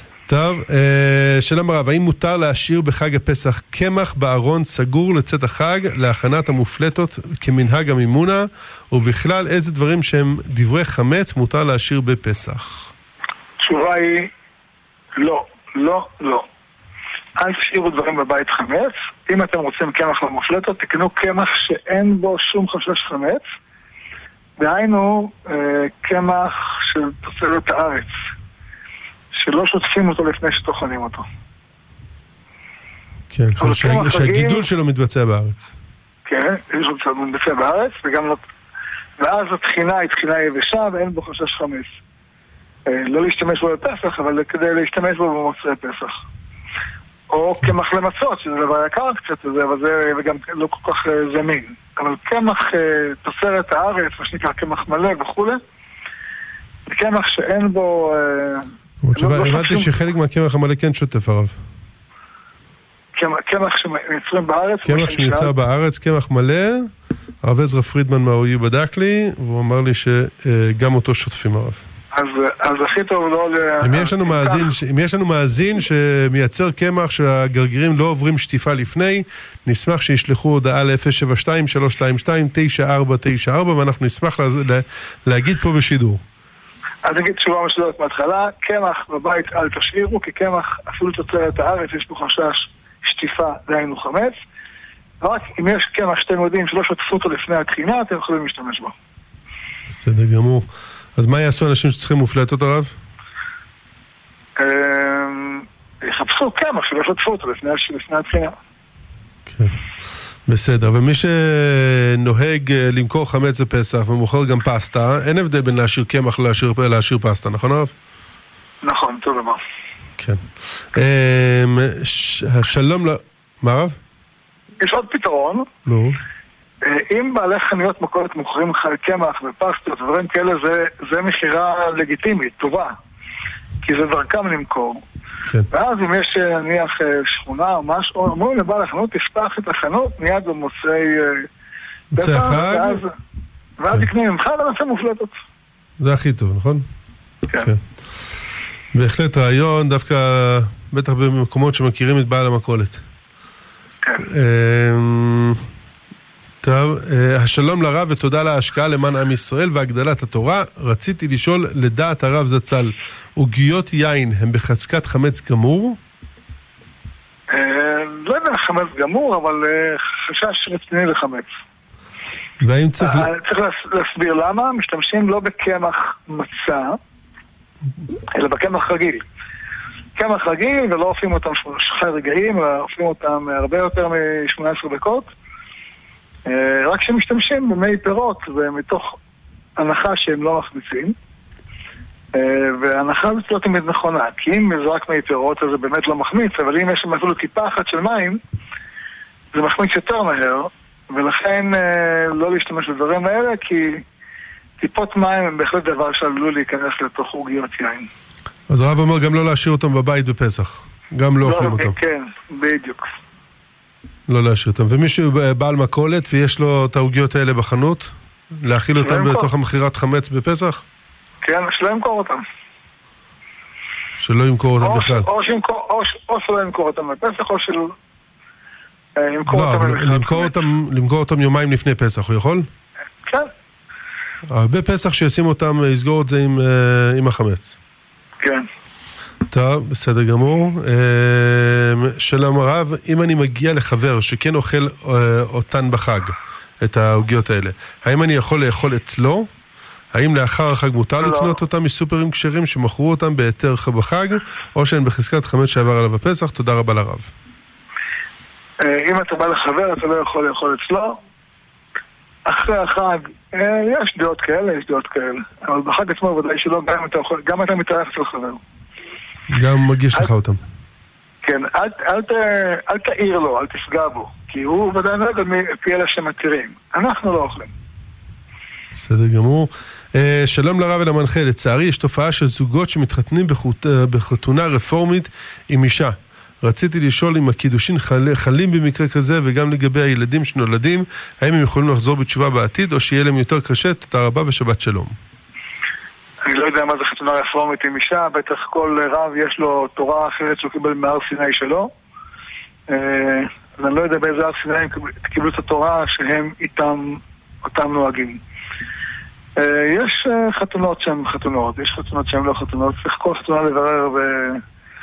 טוב, אה, שלום הרב, האם מותר להשאיר בחג הפסח קמח בארון סגור לצאת החג להכנת המופלטות כמנהג המימונה, ובכלל איזה דברים שהם דברי חמץ מותר להשאיר בפסח? התשובה היא לא, לא, לא. אל תשאירו דברים בבית חמץ. אם אתם רוצים קמח למופלטות, תקנו קמח שאין בו שום חשש חמץ. דהיינו, אה, קמח של תוצרת הארץ. שלא שוטפים אותו לפני שטוחנים אותו. כן, שהגידול שלו מתבצע בארץ. כן, הוא מתבצע בארץ, וגם לא... ואז התחינה היא תחינה יבשה ואין בו חשש חמץ. אה, לא להשתמש בו בפסח, אבל כדי להשתמש בו במוצאי פסח. או. קמח למצות, שזה דבר יקר קצת, אבל זה וגם לא כל כך אה, זמין. אבל קמח אה, תוצרת הארץ, מה שנקרא קמח מלא וכולי, זה קמח שאין בו... התשובה, לא, לא הבנתי שחלק מהקמח המלא כן שוטף הרב. קמח שמייצרים בארץ? קמח שמיוצר בארץ, קמח מלא. הרב עזרא פרידמן מהאויו בדק לי, והוא אמר לי שגם אותו שוטפים הרב. אז, אז הכי טוב לא... אם יש, לנו מאזין, אם יש לנו מאזין שמייצר קמח שהגרגירים לא עוברים שטיפה לפני, נשמח שישלחו הודעה ל-072-322-9494 ואנחנו נשמח לה, לה, להגיד פה בשידור. אז נגיד תשובה מסודרת מההתחלה, קמח בבית אל תשאירו, כי קמח אפילו תוצרת הארץ יש בו חשש שטיפה, דהיינו חמץ. רק אם יש קמח שאתם יודעים שלא שטפו אותו לפני התחינה, אתם יכולים להשתמש בו. בסדר גמור. אז מה יעשו אנשים שצריכים מופלטות הרב? אמ, יחפשו קמח שלא שטפו אותו לפני התחינה. כן. בסדר, ומי שנוהג אה, למכור חמץ בפסח ומוכר גם פסטה, אין הבדל בין להשאיר קמח להשאיר פסטה, נכון הרב? נכון, אותו דבר. כן. אמ, שלום ל... מה הרב? יש עוד פתרון. נו. אה, אם בעלי חנויות מכולת מוכרים קמח ופסטות ודברים כאלה, זה מכירה לגיטימית, טובה. כי זה דרכם למכור. כן. ואז אם יש אה, נניח אה, שכונה או משהו, אומרים לבעל החנות, תפתח את החנות מיד במוצאי... מוצאי החג? ואז, ואז כן. יקנה ממך ונעשה מופלטות. זה הכי טוב, נכון? כן. כן. בהחלט רעיון, דווקא, בטח במקומות שמכירים את בעל המכולת. כן. טוב, אה, השלום לרב ותודה על ההשקעה למען עם ישראל והגדלת התורה. רציתי לשאול, לדעת הרב זצ"ל, עוגיות יין הם בחזקת חמץ גמור? אה, לא יודע חמץ גמור, אבל אה, חשש רציני לחמץ. והאם צריך... צריך להסביר למה, משתמשים לא בקמח מצה, אלא בקמח רגיל. קמח רגיל ולא אופים אותם שלושה רגעים, אלא אופים אותם הרבה יותר מ-18 דקות. אה, רק שמשתמשים במי פירות ומתוך הנחה שהם לא מחמיצים. אה, וההנחה הזאת לא תמיד נכונה, כי אם זה רק מי פירות אז זה באמת לא מחמיץ, אבל אם יש שם אפילו טיפה אחת של מים, זה מחמיץ יותר מהר, ולכן אה, לא להשתמש בדברים האלה, כי טיפות מים הם בהחלט דבר שעלול להיכנס לתוך עוגיות יין. אז הרב אומר גם לא להשאיר אותם בבית בפסח. גם לא אוכלים אותם. כן, בדיוק. לא להשאיר אותם. ומישהו בעל מכולת ויש לו את העוגיות האלה בחנות? להאכיל אותם. בתוך המכירת חמץ בפסח? כן, שלא ימכור אותם. שלא ימכור אותם או, בכלל. או, שלא ימכור אותם בפסח, או של... אה, ימכור לא, אותם במכירת למכור. אותם, יומיים לפני פסח, הוא יכול? כן, הרבה פסח שישים אותם, אה, יסגור את זה אה, עם החמץ. כן. טוב, בסדר גמור. אה, שלום הרב, אם אני מגיע לחבר שכן אוכל אה, אותן בחג, את העוגיות האלה, האם אני יכול לאכול אצלו? האם לאחר החג מותר לא. לקנות אותם מסופרים כשרים שמכרו אותם בהיתר בחג, או שהן בחזקת חמץ שעבר עליו הפסח? תודה רבה לרב. אה, אם אתה בא לחבר, אתה לא יכול לאכול אצלו. אחרי החג, אה, יש דעות כאלה, יש דעות כאלה. אבל בחג עצמו ודאי שלא, גם אם אתה מתארח אצל חבר. גם מגיש לך אותם. כן, אל, אל, ת, אל תעיר לו, אל תפגע בו. כי הוא ודאי נוהג מפי אלה שמתירים. אנחנו לא אוכלים. בסדר גמור. אה, שלום לרב ולמנחה, לצערי יש תופעה של זוגות שמתחתנים בחוט, אה, בחתונה רפורמית עם אישה. רציתי לשאול אם הקידושין חל, חלים במקרה כזה וגם לגבי הילדים שנולדים, האם הם יכולים לחזור בתשובה בעתיד או שיהיה להם יותר קשה? תודה רבה ושבת שלום. אני לא יודע מה זה חתונה רפורמית עם אישה, בטח כל רב יש לו תורה אחרת שהוא קיבל מהר סיני שלו. אה, אז אני לא יודע באיזה הר סיני הם קיבלו- את התורה שהם איתם, אותם נוהגים. אה, יש אה, חתונות שהן חתונות, יש חתונות שהן לא חתונות, צריך כל חתונה לברר